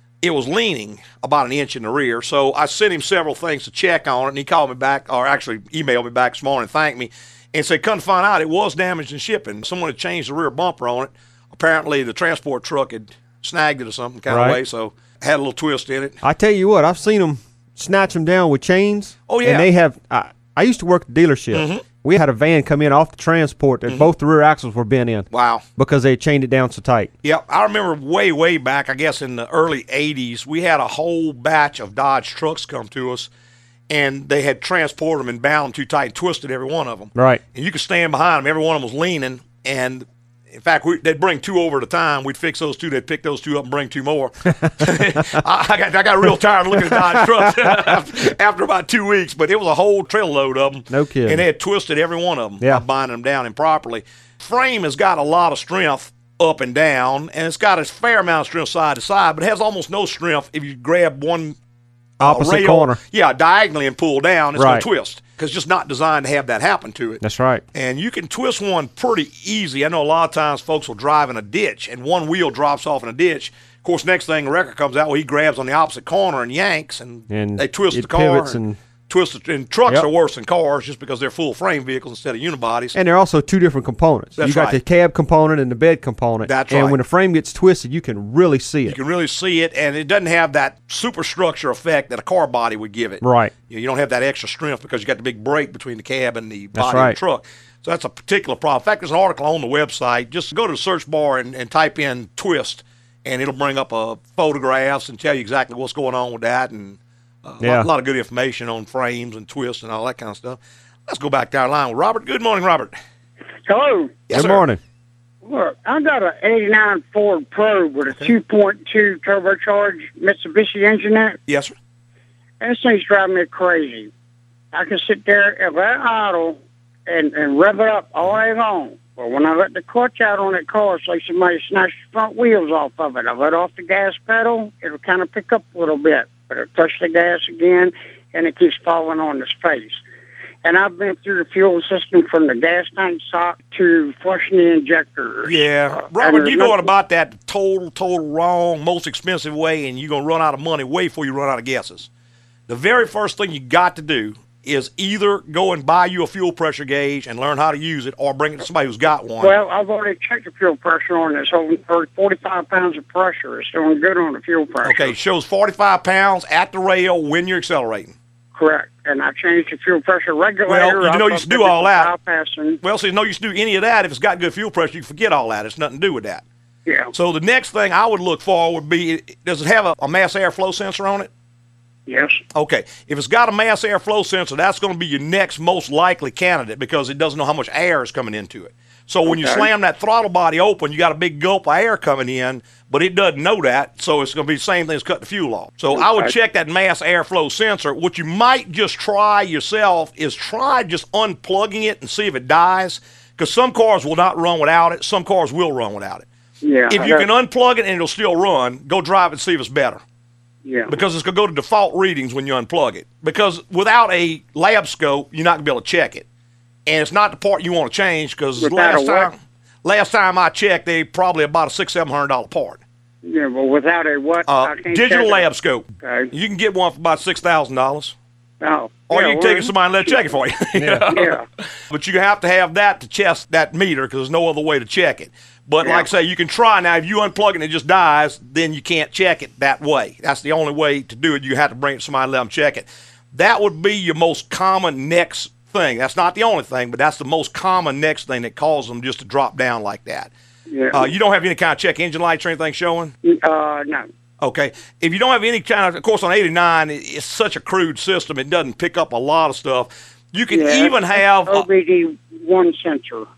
it was leaning about an inch in the rear. So I sent him several things to check on it, and he called me back, or actually emailed me back this morning and thanked me and said, couldn't find out it was damaged in shipping. Someone had changed the rear bumper on it. Apparently, the transport truck had snagged it or something kind Right. of way. So had a little twist in it. I tell you what, I've seen them snatch them down with chains. Oh, yeah. and they have. I, I used to work at the dealership. Mhm. We had a van come in off the transport, and Mhm. both the rear axles were bent in. Wow. Because they had chained it down so tight. Yeah, I remember way, way back, I guess in the early 80s, we had a whole batch of Dodge trucks come to us, and they had transported them and bound them too tight and twisted every one of them. Right. And you could stand behind them. Every one of them was leaning. And in fact, we, they'd bring two over at a time. We'd fix those two. They'd pick those two up and bring two more. I, I, got, I got real tired of looking at Dodge trucks after, after about two weeks, but it was a whole trail load of them. No kidding. And they had twisted every one of them Yeah. by binding them down improperly. Frame has got a lot of strength up and down, and it's got a fair amount of strength side to side, but it has almost no strength if you grab one uh, Opposite rail- corner. Yeah, diagonally and pull down, it's Right. going to twist because it's just not designed to have that happen to it. That's right. And you can twist one pretty easy. I know a lot of times folks will drive in a ditch and one wheel drops off in a ditch. Of course, next thing the record comes out, well, he grabs on the opposite corner and yanks, and, And they twist it the car. pivots and- twist the, and trucks Yep. are worse than cars just because they're full frame vehicles instead of unibodies. And they're also two different components. That's you got right. the cab component and the bed component. That's and right. when the frame gets twisted, you can really see you it. can really see it, and it doesn't have that superstructure effect that a car body would give it. Right. You, you don't have that extra strength because you got the big break between the cab and the That's body of right. the truck. So that's a particular problem. In fact, there's an article on the website. Just go to the search bar and, and type in twist, and it'll bring up uh, photographs and tell you exactly what's going on with that and uh, a, Yeah. lot, a lot of good information on frames and twists and all that kind of stuff. Let's go back to our line with Robert. Good morning, Robert. Hello. Good Yes, sir. morning. Look, I got an 89 Ford Probe with a 2.2 turbocharged Mitsubishi engine in it. Yes, sir. And this thing's driving me crazy. I can sit there if I idle and, and rev it up all day long. But when I let the clutch out on that car, it's like somebody snatched the front wheels off of it. I let off the gas pedal, it'll kind of pick up a little bit. But it touch the gas again, and it keeps falling on its face. And I've been through the fuel system from the gas tank sock to flushing the injector. Uh, Yeah, and Robert, you're there's going nothing- about that the total, total wrong, most expensive way, and you're going to run out of money way before you run out of guesses. The very first thing you got to do is either go and buy you a fuel pressure gauge and learn how to use it, or bring it to somebody who's got one. Well, I've already checked the fuel pressure on this. Holding for 45 pounds of pressure. It's doing good on the fuel pressure. okay, shows 45 pounds at the rail when you're accelerating. Correct. And I changed the fuel pressure regulator. Well, you I know you bumped should do it all to that. Bypassing. Well, see, no, you should do any of that. If it's got good fuel pressure, you forget all that. It's nothing to do with that. Yeah. So the next thing I would look for would be does it have a, a mass airflow sensor on it? Yes. Okay. If it's got a mass airflow sensor, that's going to be your next most likely candidate because it doesn't know how much air is coming into it. So when you Okay. slam that throttle body open, you got a big gulp of air coming in, but it doesn't know that, so it's going to be the same thing as cutting the fuel off. So I would Okay. check that mass airflow sensor. What you might just try yourself is try just unplugging it and see if it dies, because some cars will not run without it. Some cars will run without it. Yeah. If you can unplug it and it'll still run, go drive and see if it's better Yeah. because it's going to go to default readings when you unplug it. Because without a lab scope, you're not going to be able to check it. And it's not the part you want to change because last Without a what? time, last time I checked, they probably about a six seven hundred dollar part. Yeah, but without a what? Uh, can't digital check lab it. scope. You can get one for about six thousand dollars. Oh. Or yeah, you can well, take it to somebody and let it check it for you. Yeah. But you have to have that to test that meter because there's no other way to check it. But Yeah. like I say, you can try now. If you unplug it and it just dies, then you can't check it that way. That's the only way to do it. You have to bring it to somebody and let them check it. That would be your most common next thing. That's not the only thing, but that's the most common next thing that causes them just to drop down like that. Yeah. Uh, you don't have any kind of check engine lights or anything showing? Uh, no. Okay. If you don't have any kind of, of course, on 89, it- it's such a crude system, it doesn't pick up a lot of stuff. You can Yeah, Oh. even have. uh, OBD one sensor.